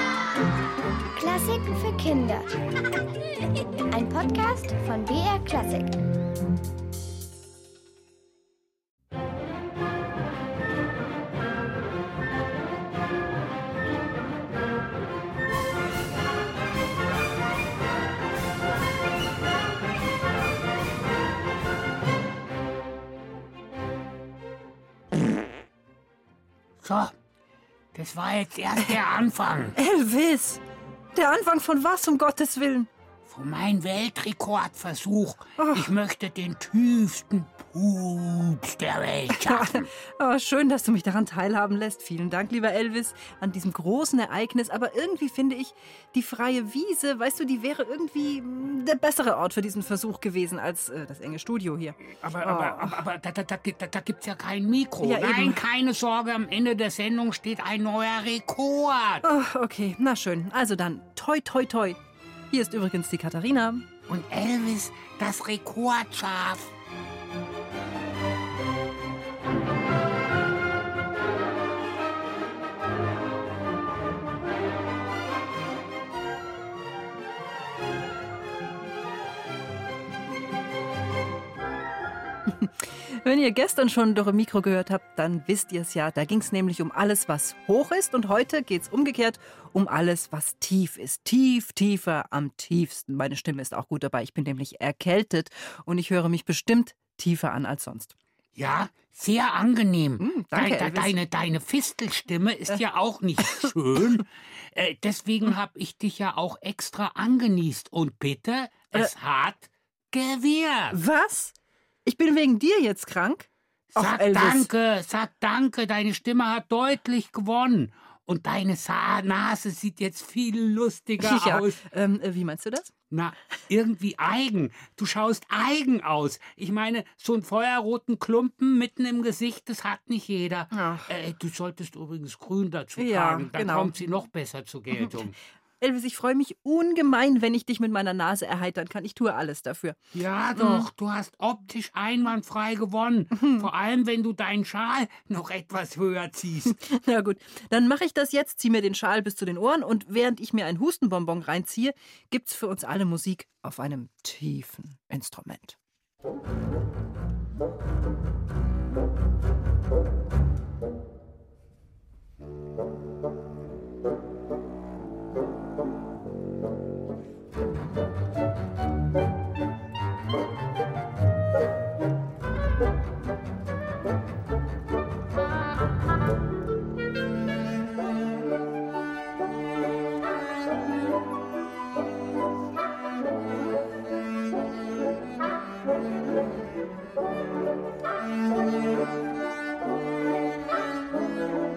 Klassiken für Kinder. Ein Podcast von BR Klassik. War jetzt erst der Anfang Elvis! Der Anfang von was, um Gottes Willen? Meinem Weltrekordversuch. Ich möchte den tiefsten Pups der Welt schaffen. Oh, schön, dass du mich daran teilhaben lässt. Vielen Dank, lieber Elvis, an diesem großen Ereignis. Aber irgendwie finde ich, die freie Wiese, weißt du, die wäre irgendwie mm, der bessere Ort für diesen Versuch gewesen als äh, das enge Studio hier. Aber, aber, aber, aber da, da, da, da, da gibt's ja kein Mikro. Ja, Nein, eben. keine Sorge, am Ende der Sendung steht ein neuer Rekord. Oh, okay, na schön. Also dann, toi, toi, toi. Hier ist übrigens die Katharina. Und Elvis, das Rekordschaf. Wenn ihr gestern schon Dore Mikro gehört habt, dann wisst ihr es ja. Da ging es nämlich um alles, was hoch ist. Und heute geht es umgekehrt um alles, was tief ist. Tief, tiefer, am tiefsten. Meine Stimme ist auch gut dabei. Ich bin nämlich erkältet und ich höre mich bestimmt tiefer an als sonst. Ja, sehr angenehm. Hm, danke, Dein- Elvis. deine, deine Fistelstimme ist ja auch nicht schön. äh, deswegen habe ich dich ja auch extra angenießt. Und bitte, es hat gewirkt. Was? Ich bin wegen dir jetzt krank? Ach, Sag Elvis. danke, sag danke, deine Stimme hat deutlich gewonnen. Und deine Sa Nase sieht jetzt viel lustiger Ja, aus. ähm, äh, wie meinst du das? Na, irgendwie eigen. Du schaust eigen aus. Ich meine, so einen feuerroten Klumpen mitten im Gesicht, das hat nicht jeder. Ach. Äh, du solltest übrigens grün dazu Ja, tragen, dann genau. kommt sie noch besser zur Geltung. Elvis, ich freue mich ungemein, wenn ich dich mit meiner Nase erheitern kann. Ich tue alles dafür. ja, doch, du hast optisch einwandfrei gewonnen. Vor allem, wenn du deinen Schal noch etwas höher ziehst. Na gut, dann mache ich das jetzt, ziehe mir den Schal bis zu den Ohren und während ich mir ein Hustenbonbon reinziehe, gibt's für uns alle Musik auf einem tiefen Instrument. Al-